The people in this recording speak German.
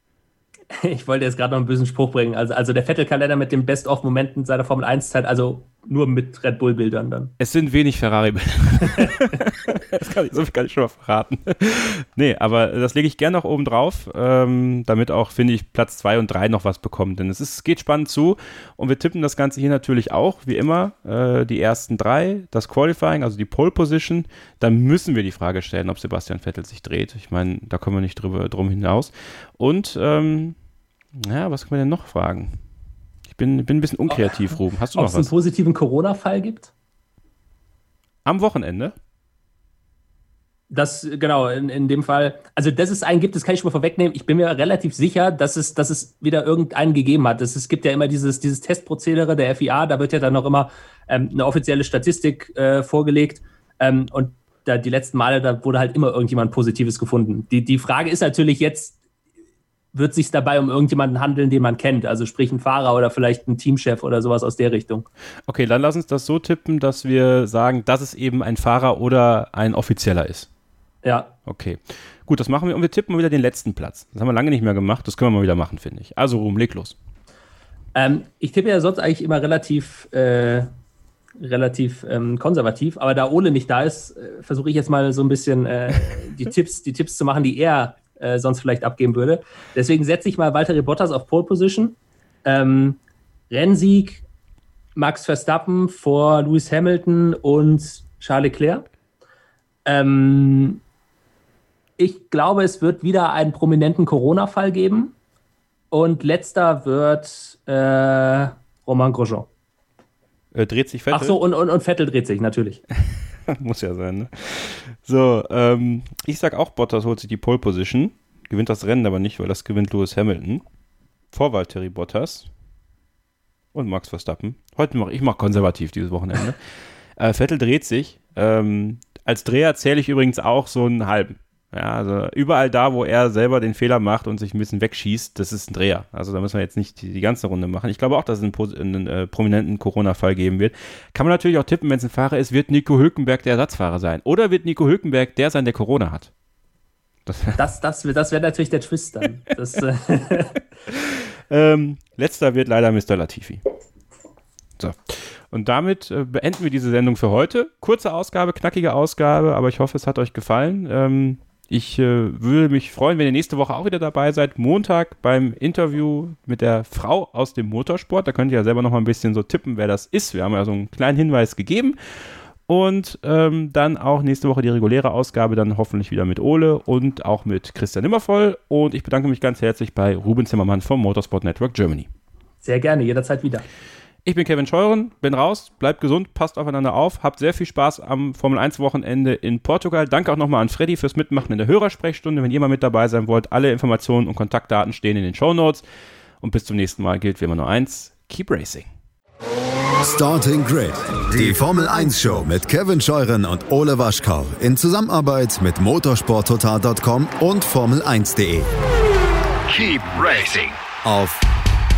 Ich wollte jetzt gerade noch einen bösen Spruch bringen. Also, also der Vettel-Kalender mit den Best-of-Momenten seiner Formel 1-Zeit, also nur mit Red Bull-Bildern dann. Es sind wenig Ferrari-Bilder. das kann ich, so viel kann ich schon mal verraten. nee, aber das lege ich gerne noch oben drauf, ähm, damit auch, finde ich, Platz 2 und 3 noch was bekommen. Denn es ist, geht spannend zu und wir tippen das Ganze hier natürlich auch, wie immer, äh, die ersten drei, das Qualifying, also die Pole Position. Dann müssen wir die Frage stellen, ob Sebastian Vettel sich dreht. Ich meine, da kommen wir nicht drüber, drum hinaus. Und, ähm, ja, was können wir denn noch fragen? Ich bin, bin ein bisschen unkreativ, Ruben. Hast du Ob noch es einen was? positiven Corona-Fall gibt? Am Wochenende? Das, genau, in, in dem Fall, also dass es einen gibt, das kann ich schon mal vorwegnehmen. Ich bin mir relativ sicher, dass es, dass es wieder irgendeinen gegeben hat. Das, es gibt ja immer dieses, dieses Testprozedere der FIA, da wird ja dann noch immer ähm, eine offizielle Statistik äh, vorgelegt. Ähm, und da, die letzten Male, da wurde halt immer irgendjemand Positives gefunden. Die, die Frage ist natürlich jetzt, wird es sich dabei um irgendjemanden handeln, den man kennt? Also sprich ein Fahrer oder vielleicht ein Teamchef oder sowas aus der Richtung. Okay, dann lass uns das so tippen, dass wir sagen, dass es eben ein Fahrer oder ein Offizieller ist. Ja, Okay. Gut, das machen wir und wir tippen mal wieder den letzten Platz. Das haben wir lange nicht mehr gemacht. Das können wir mal wieder machen, finde ich. Also, Ruhm, leg los. Ähm, ich tippe ja sonst eigentlich immer relativ, äh, relativ ähm, konservativ, aber da Ole nicht da ist, äh, versuche ich jetzt mal so ein bisschen äh, die, Tipps, die Tipps zu machen, die er äh, sonst vielleicht abgeben würde. Deswegen setze ich mal Valtteri Bottas auf Pole Position. Ähm, Rennsieg Max Verstappen vor Lewis Hamilton und Charles Leclerc. Ähm, ich glaube, es wird wieder einen prominenten Corona-Fall geben. Und letzter wird äh, Romain Grosjean. Äh, dreht sich Vettel? Ach so, und, und, und Vettel dreht sich natürlich. Muss ja sein, ne? So, ähm, ich sag auch, Bottas holt sich die Pole Position. Gewinnt das Rennen aber nicht, weil das gewinnt Lewis Hamilton. Vor Valtteri Bottas. Und Max Verstappen. Heute mache ich mach konservativ dieses Wochenende. äh, Vettel dreht sich. Ähm, als Dreher zähle ich übrigens auch so einen halben. Ja, also überall da, wo er selber den Fehler macht und sich ein bisschen wegschießt, das ist ein Dreher. Also da müssen wir jetzt nicht die, die ganze Runde machen. Ich glaube auch, dass es einen, einen äh, prominenten Corona-Fall geben wird. Kann man natürlich auch tippen, wenn es ein Fahrer ist, wird Nico Hülkenberg der Ersatzfahrer sein. Oder wird Nico Hülkenberg der sein, der Corona hat. Das, Das, das, das wäre natürlich der Twist dann. Das, äh, ähm, letzter wird leider Mr. Latifi. So. Und damit äh, beenden wir diese Sendung für heute. Kurze Ausgabe, knackige Ausgabe, aber ich hoffe, es hat euch gefallen. Ähm, ich äh, würde mich freuen, wenn ihr nächste Woche auch wieder dabei seid. Montag beim Interview mit der Frau aus dem Motorsport. Da könnt ihr ja selber noch mal ein bisschen so tippen, wer das ist. Wir haben ja so einen kleinen Hinweis gegeben. Und ähm, dann auch nächste Woche die reguläre Ausgabe, dann hoffentlich wieder mit Ole und auch mit Christian Nimmervoll. Und ich bedanke mich ganz herzlich bei Ruben Zimmermann vom Motorsport Network Germany. sehr gerne, jederzeit wieder. Ich bin Kevin Scheuren, bin raus, bleibt gesund, passt aufeinander auf, habt sehr viel Spaß am Formel 1 Wochenende in Portugal. Danke auch nochmal an Freddy fürs Mitmachen in der Hörersprechstunde. Wenn ihr mal mit dabei sein wollt, alle Informationen und Kontaktdaten stehen in den Show Notes. Und bis zum nächsten Mal gilt wie immer nur eins: Keep Racing. Starting Grid, die Formel 1 Show mit Kevin Scheuren und Ole Waschkau in Zusammenarbeit mit motorsporttotal.com und Formel1.de. Keep racing. Auf